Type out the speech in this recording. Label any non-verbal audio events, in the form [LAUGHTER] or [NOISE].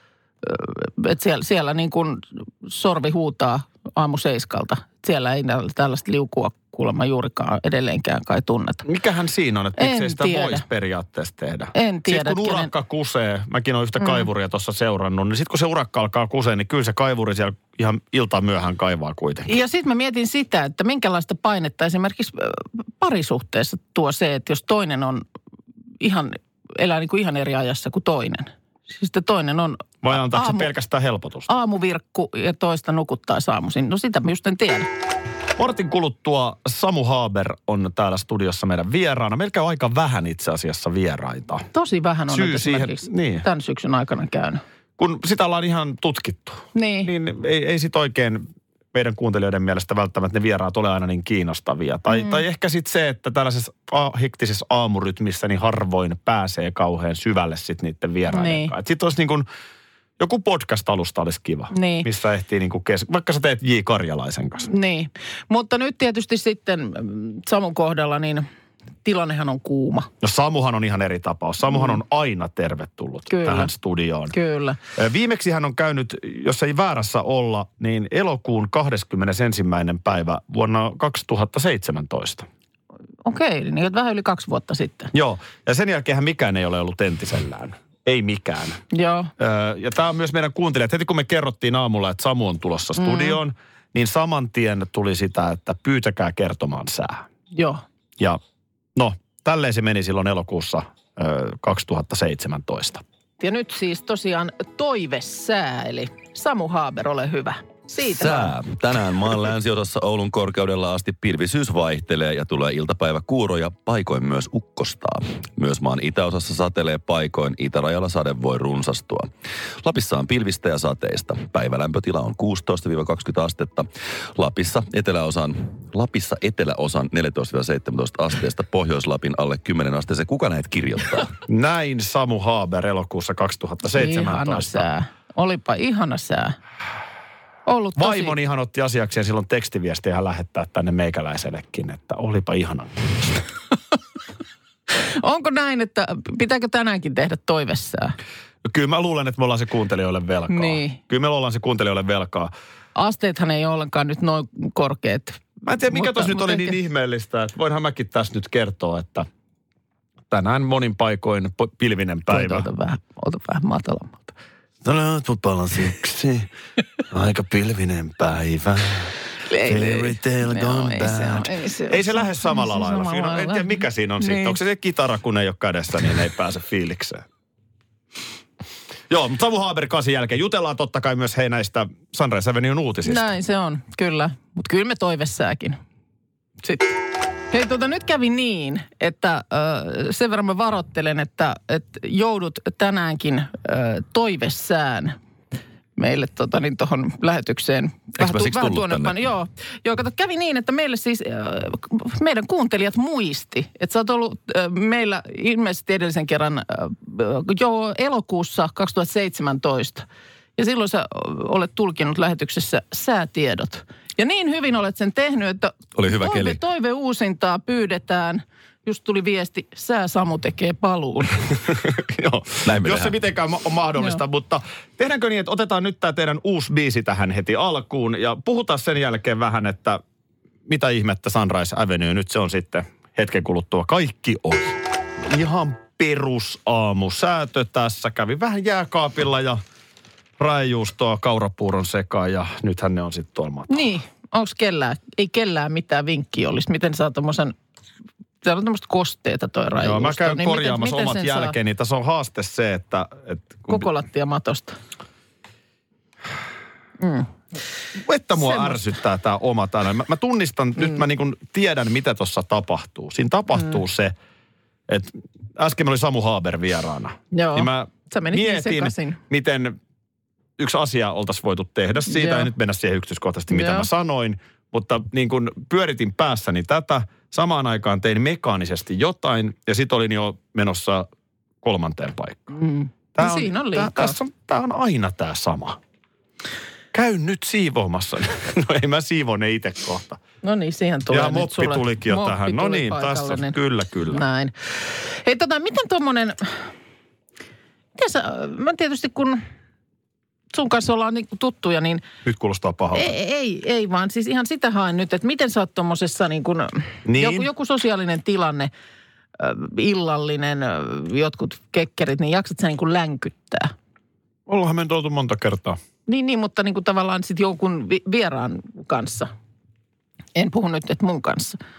että siellä, siellä niin kuin sorvi huutaa aamu seiskalta. Siellä ei nä- tällaista liukua kuulemma juurikaan edelleenkään kai tunneta. Mikähän siinä on, että En miksei sitä tiedä. voisi periaatteessa tehdä? En tiedä, Sitten kun kenen- Mm. urakka kusee, mäkin olen yhtä kaivuria tuossa seurannut, niin sitten kun se urakka alkaa kusee, niin kyllä se kaivuri siellä ihan ilta myöhään kaivaa kuitenkin. Ja sitten mä mietin sitä, että minkälaista painetta esimerkiksi ö, parisuhteessa tuo se, että jos toinen on ihan, elää niin kuin ihan eri ajassa kuin toinen. Siis että toinen on Vai antaako se aamu- pelkästään helpotusta? aamuvirkku ja toista nukuttaa aamuisin. No sitä mä just en tiedä. Mortin kuluttua Samu Haaber on täällä studiossa meidän vieraana. Meillä käy aika vähän itse asiassa vieraita, Tosi vähän on Syy nyt siihen- esimerkiksi niin. tämän syksyn aikana käynyt. kun sitä ollaan ihan tutkittu. Niin. niin. Niin ei, ei sit oikein meidän kuuntelijoiden mielestä välttämättä ne vieraat ole aina niin kiinnostavia. Tai, mm. tai ehkä sitten se, että tällaisessa a- hektisessä aamurytmissä niin harvoin pääsee kauhean syvälle sitten niiden vieraiden Niin. niin. kanssa. Sitten olisi niin kuin, joku podcast-alusta olisi kiva, Niin. missä ehtii niin kuin kes- vaikka sä teet J. Karjalaisen kanssa. niin. Mutta nyt tietysti sitten mm, Samun kohdalla niin tilannehan on kuuma. No Samuhan on ihan eri tapaus. Samuhan on aina tervetullut Mm. Kyllä. tähän studioon. Kyllä. Viimeksi hän on käynyt, jos ei väärässä olla, niin elokuun 21. päivä vuonna 2017. Okei, niin vähän yli kaksi vuotta sitten. Joo, ja sen jälkeen mikään ei ole ollut entisellään. Ei mikään. Joo. Öö, Ja tämä on myös meidän kuuntelijat. Heti kun me kerrottiin aamulla, että Samu on tulossa studioon, mm. niin saman tien tuli sitä, että pyytäkää kertomaan sää. Joo. Ja no, tälleen se meni silloin elokuussa öö, 2017. Ja nyt siis tosiaan toivesää, eli Samu Haaber, ole hyvä. Siitä Sää. Tänään maan länsiosassa Oulun korkeudella asti pilvisyys vaihtelee ja tulee iltapäivä kuuroja, paikoin myös ukkostaa. Myös maan itäosassa satelee paikoin, itärajalla sade voi runsastua. Lapissa on pilvistä ja sateista. Päivälämpötila on 16-20 astetta. Lapissa eteläosan, Lapissa eteläosan 14-17 asteesta, Pohjois-Lapin alle 10 asteeseen. Kuka näitä kirjoittaa? Näin Samu Haaber elokuussa Ihana 2017. sää. Olipa ihana sää. Ollut tosi... Vaimoni ihan otti asiakseen silloin tekstiviestiä lähettää tänne meikäläisellekin, että olipa ihana. Onko näin, että pitääkö tänäänkin tehdä toivessää? Kyllä mä luulen, että me ollaan se kuuntelijoille velkaa. Niin. Kyllä me ollaan se kuuntelijoille velkaa. Asteethan ei ole ollenkaan nyt noin korkeat. Mä en tiedä, mikä Mutta- tuossa nyt mutta oli ehkä- niin ihmeellistä, että voinhan mäkin tässä nyt kertoa, että tänään monin paikoin po- pilvinen Tuolta päivä. Ota vähän, ota vähän matalammalta. Tänään mut [LAUGHS] siksi. Aika pilvinen päivä. Fairy tale Joo, gone ei se bad. ole, ei se ole. Ei se lähde samalla Ei se lailla. Siinä on, en lailla. tiedä, mikä siinä on niin. Niin. sitten. Onko se se kitara, kun ei ole kädessä, niin ei pääse fiilikseen. Joo, mutta Samu Haaber kasin jälkeen jutellaan totta kai myös hei näistä Sunrise Avenuen uutisista. Näin se on, kyllä. Mutta kyllä me toivessääkin. Sitten. Hei, tuota, nyt kävi niin, että äh, sen verran mä varoittelen, että, että joudut tänäänkin äh, toivessään meille tota, niin, tuohon lähetykseen. mä siksi tullut tänne? tuonnepana. Joo, joo kato, kävi niin, että meille siis, äh, meidän kuuntelijat muisti, että sä oot ollut äh, meillä ilmeisesti edellisen kerran äh, jo elokuussa 2017. Ja silloin sä äh, olet tulkinnut lähetyksessä säätiedot. Ja niin hyvin olet sen tehnyt, että Oli hyvä toive, keli. toive uusintaa pyydetään. Just tuli viesti, sää Samu tekee paluun. [LAUGHS] Joo. Näin me Jos se tehdään. mitenkään ma- on mahdollista, Joo. mutta tehdäänkö niin, että otetaan nyt tämä teidän uusi biisi tähän heti alkuun ja puhutaan sen jälkeen vähän, että mitä ihmettä Sunrise Avenue, nyt se on sitten hetken kuluttua kaikki on. Ihan perusaamusäätö tässä, kävi vähän jääkaapilla ja raejuustoa kaurapuuron sekaan ja nythän ne on sitten tuolla matkalla. niin, onko kellään, ei kellään mitään vinkkiä olisi. Miten saa tommosen, täällä on tämmöistä kosteita toi rajuusto. Joo, mä käyn niin miten- korjaamassa miten omat sen saa jälkeeni. Tässä on haaste se, että... että kun Koko lattia matosta. Vettä mua Semmosta. ärsyttää tämä oma täällä. Mä, mä tunnistan, mm. nyt mä niin kuin tiedän, mitä tuossa tapahtuu. Siinä tapahtuu mm. se, että äsken meillä oli Samu Haaber vieraana. Joo. Niin mä Sä menit niin mietin, sekaisin. miten yksi asia oltaisiin voitu tehdä siitä. Joo. Joo. En nyt mennä siihen yksityiskohtaisesti, mitä Joo. mä sanoin. Mutta niin kun pyöritin päässäni tätä, samaan aikaan tein mekaanisesti jotain ja sit olin jo menossa kolmanteen paikkaan. Mm. No siinä on liikaa. Tämä, tässä on, tää on aina tämä sama. käy nyt siivoamassa. [LAUGHS] No ei mä siivon ne itse kohta. No niin, siihen tulee ja nyt moppi sulle. tulikin jo Moppi tähän. No tuli niin, tässä. paikalle, niin- Kyllä, kyllä. Näin. Hei tota, miten tuommoinen, miten sä, mä tietysti kun sun kanssa ollaan niin tuttuja, niin Nyt kuulostaa pahalta. ei, ei, ei vaan siis ihan sitä haen nyt, että miten sä oot tuommoisessa niin kuin, Niin. joku, joku sosiaalinen tilanne, ö, illallinen, ö, jotkut kekkerit, niin jaksat sä niin kuin länkyttää? Ollaan me nyt oltu monta kertaa. Niin, niin mutta niin kuin tavallaan sitten jonkun vi- vieraan kanssa. En puhu nyt, että mun kanssa,